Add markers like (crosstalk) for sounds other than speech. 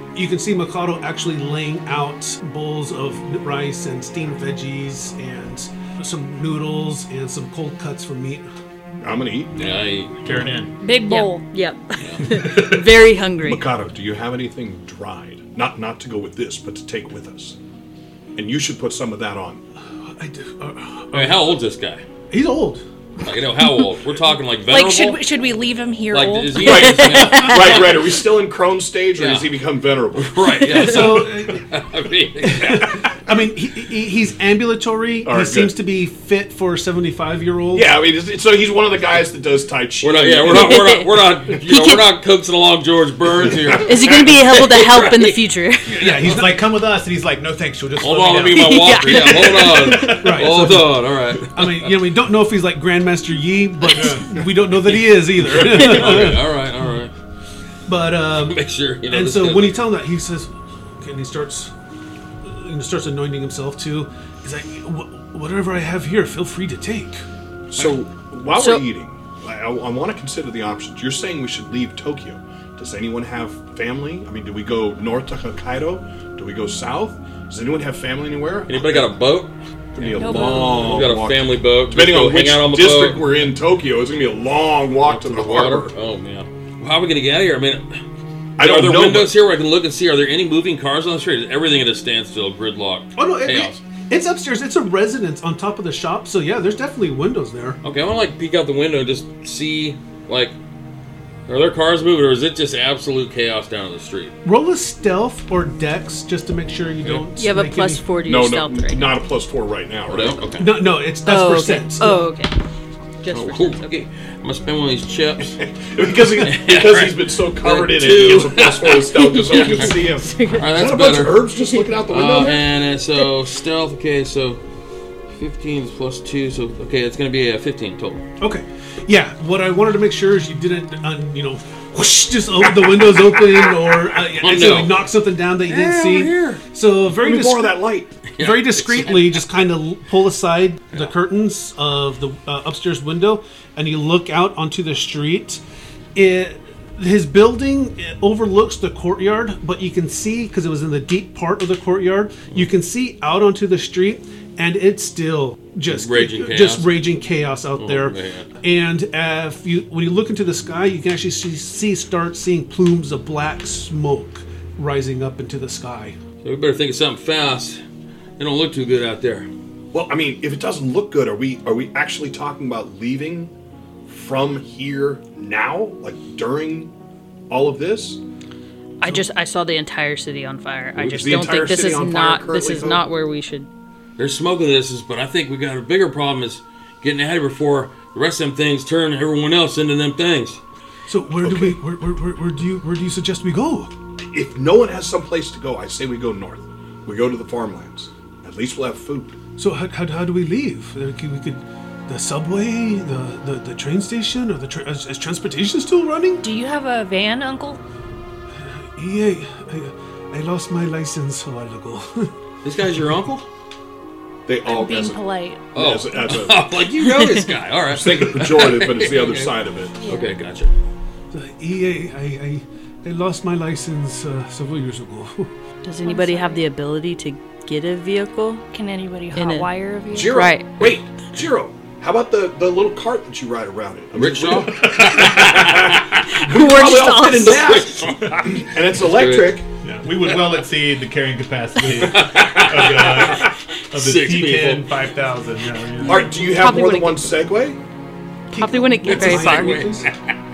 you can see Mikado actually laying out bowls of rice and steamed veggies and some noodles and some cold cuts for meat. I'm gonna eat. yeah, I, Tear it in. Big bowl. (laughs) Yep. Very hungry. Mikado, do you have anything dried? Not not to go with this, but to take with us. And you should put some of that on. I do, uh, I mean, how old's this guy? he's old. Like, you know, how old? We're talking like venerable. Like, should we, should we leave him here Like, old? is he? yeah. (laughs) right, right. Are we still in Crohn's stage, or has Yeah. he become venerable? (laughs) Right. Yeah. So So, (laughs) uh, (laughs) I mean, yeah. I mean, he, he, he's ambulatory. All he right, seems good. to be fit for a seventy-five year old. Yeah, I mean, it's- so he's one of the guys that does Tai Chi. we're not. Yeah, we're not. We're not. (laughs) We're not. You know, we're not coaxing along George Burns here. Is he going to be able to (laughs) help in the future? Yeah, he's like, come with us, and he's like, no thanks, you'll just Hold slow on, let me (laughs) down. get my walker. Yeah, hold on. Right, Hold so- on. (laughs) All right. I mean, you know, we don't know if he's like Grandmaster Yi, (laughs) but we don't know that he is either. Okay, all right. All right. but um, Make sure. You know, and this so guy- when he tells him that, he says, okay, and he starts, and starts anointing himself too. He's like, "Wh- whatever I have here, feel free to take. So while So- we're eating, I, I want to consider the options. You're saying we should leave Tokyo. Does anyone have family? I mean, do we go north to Hokkaido? Do we go south? Does anyone have family anywhere? anybody got a boat? It's gonna be a No long. We got a Oh, walk. family boat. Depending Just go on which hang out on the district boat. we're in Tokyo, it's gonna be a long walk to the, harbor. Oh man. How are we gonna get out of here? I mean, I are don't there know. windows here where I can look and see? Are there any moving cars on the street? Is everything at a standstill, gridlock, Oh no, it, chaos? it- it's upstairs. It's a residence on top of the shop, so yeah, there's definitely windows there. Okay, I want to like peek out the window and just see like, are there cars moving or is it just absolute chaos down on the street? Roll a stealth or dex just to make sure you don't. You have a make plus any- four to your no, no, stealth, right? not a plus four right now, Or right? no? Okay. No, no, it's that's oh, for okay. sense. Oh, okay. Just Oh, for cool. sense. Okay. Okay. I'm gonna spend one of these (laughs) chips. (laughs) because he, because he's been so covered in it, he Two. gets a plus four to stealth just so you can see him. All right, Is that's that a bunch of better. herbs just looking out the window? Uh, there? and uh, so stealth. Okay, so 15 is plus two. So okay, it's gonna be a 15 total. Okay. Yeah, what I wanted to make sure is you didn't, uh, you know, whoosh, just open the windows open or uh, Oh, accidentally no. knock something down that you didn't Hey, see. over here. So very Give me more of discre- that light. very discreetly, just kind of pull aside the curtains of the uh, upstairs window, and you look out onto the street. It, his building it overlooks the courtyard, but you can see because it was in the deep part of the courtyard. You can see out onto the street, and it's still just Raging just chaos. Oh, raging chaos out there. man. And uh, if you when you look into the sky, you can actually see, see start seeing plumes of black smoke rising up into the sky. So we better think of something fast. They don't look too good out there. Well, I mean, if it doesn't look good, are we are we actually talking about leaving from here now, like during all of this? I just I saw the entire city on fire. I Is just the don't entire think this city is on fire not this currently, is though? not where we should. There's smoke in this, is- but I think we got a bigger problem is getting ahead before the rest of them things turn everyone else into them things. So where do we where, where, where, where do you where do you suggest we go? If no one has someplace to go, I say we go north. We go to the farmlands. At least we'll have food. So how, how, how do we leave? Uh, can- We could the subway, the the, the train station, or the tra- is, is transportation still running? Do you have a van, Uncle? Yeah, I, I lost my license a while ago. (laughs) This guy's your uncle? (laughs) They all Being as a- polite. Oh, as a- as a- (laughs) I like you know this guy. All right. was thinking pejorative, but it's the other side of it. (laughs) Okay, gotcha. The EA, I, I, I lost my license uh, several years ago. Does anybody have the ability to get a (laughs) vehicle? Can anybody In it. hotwire of you? Jiro, Right. wait, Jiro. How about the, the little cart that you ride around in? I mean, Rickshaw? We, we probably just all fit in awesome. that. and it's electric. Yeah, we would well exceed the carrying (laughs) capacity of the, of the Six T10 people. 5000. Yeah, yeah. All right, do you have Probably more than wouldn't one Segway? (laughs) Probably wouldn't (laughs) get very far.